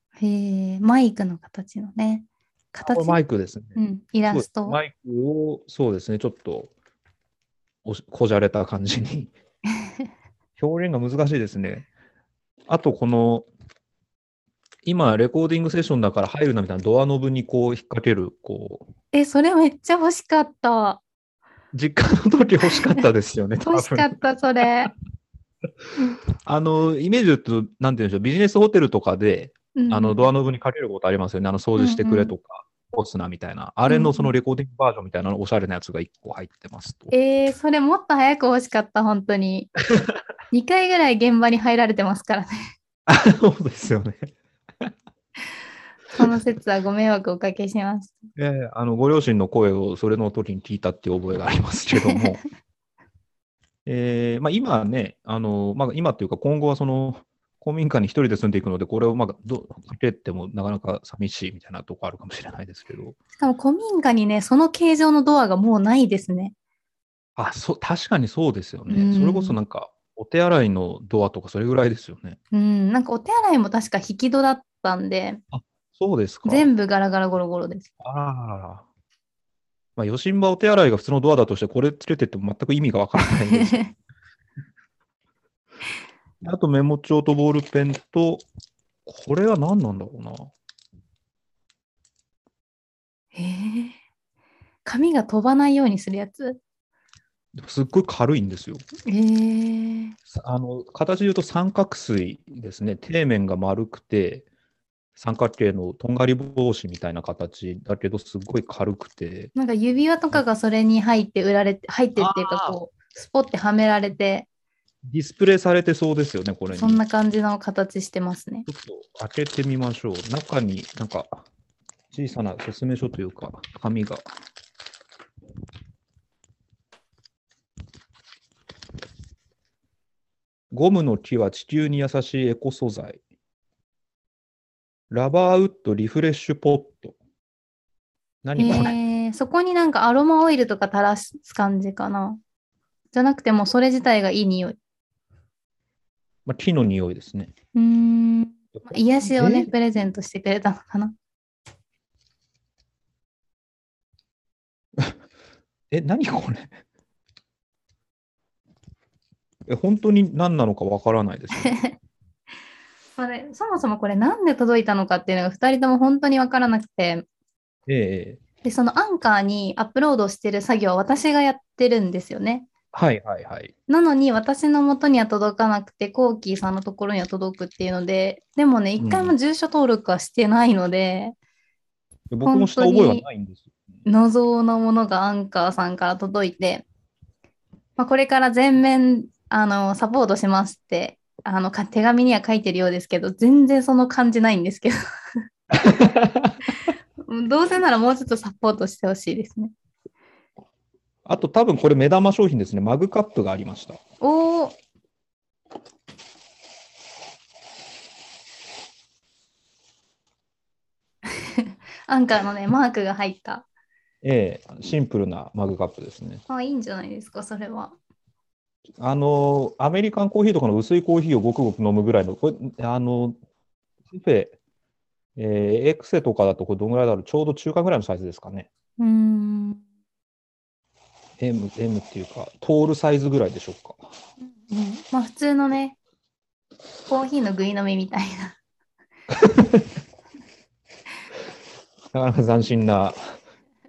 へえ、マイクの形のね。こ形れマイクですね。うん、イラストそうですマイクを、そうですね、ちょっとおしこじゃれた感 じに。表現が難しいですね。あと、この、今、レコーディングセッションだから入るなみたいなドアノブにこう引っ掛ける、こう、え、それめっちゃ欲しかった。実家の時欲しかったですよね、多分 欲しかった、それ。あの、イメージで言うと、なんて言うんでしょう、ビジネスホテルとかで、あの、ドアアノブにかけることありますよね。あの、掃除してくれとか、押すなみたいな。あれのそのレコーディングバージョンみたいなのおしゃれなやつが1個入ってます と。 えー、それもっと早く欲しかった、本当に。2回ぐらい現場に入られてますからね。そうですよね。この説はご迷惑をおかけします。ええあのご両親の声をそれの時に聞いたっていう覚えがありますけど も、ええまあ、今ね、あのまあ、今というか、今後はその公民館に一人で住んでいくので、これをまあどうかけてもなかなか寂しいみたいなとこあるかもしれないですけど、しかも古民家にね、その形状のドアがもうないですね。あそう確かにそうですようんね、それこそなんか、お手洗いのドアとか、それぐらいですよね。うん、なんかお手洗いも確か引き戸だったんで、そうですか。全部ガラガラゴロゴロです。あららららまあ、余震場お手洗いが普通のドアだとして、これつけてっても全く意味がわからないんですけどあとメモ帳とボールペンと、これは何なんだろうな。えー、紙が飛ばないようにするやつでもすっごい軽いんですよ。えー、さあの形で言うと三角錐ですね。底面が丸くて、三角形のとんがり帽子みたいな形だけど、すっごい軽くて。なんか指輪とかがそれに入って売られて、入ってっていうかあーこう、スポってはめられて、ディスプレイされてそうですよね、これに。そんな感じの形してますね。ちょっと開けてみましょう。中になんか小さな説明書というか、紙が。ゴムの木は地球に優しいエコ素材。ラバーウッドリフレッシュポット。何これ、えー、そこになんかアロマオイルとか垂らす感じかな。じゃなくてもうそれ自体がいい匂い。まあ、木の匂いですね。うーん。癒しをね、えプレゼントしてくれたのかな。え、何これえ本当に何なのかわからないです、ね。それそもそもこれなんで届いたのかっていうのが2人とも本当に分からなくて、ええで、そのアンカーにアップロードしてる作業は私がやってるんですよね。はいはいはい。なのに私の元には届かなくて、コーキーさんのところには届くっていうので、でもね、一回も住所登録はしてないので、僕もした覚えはないんですよ。謎のものがアンカーさんから届いて、まあ、これから全面あのサポートしますってあのか手紙には書いてるようですけど全然その感じないんですけどどうせならもうちょっとサポートしてほしいですねあと多分これ目玉商品ですね。マグカップがありました。おおアンカーのねマークが入ったええシンプルなマグカップですね。あいいんじゃないですかそれはあの、アメリカンコーヒーとかの薄いコーヒーをごくごく飲むぐらいの、これ、あの、カフェ、えーエクセとかだとこれどのぐらいだろうちょうど中間ぐらいのサイズですかね。うーん M、M っていうか、トールサイズぐらいでしょうか。うん、まあ普通のね、コーヒーのぐい飲みみたいな。なかなか斬新な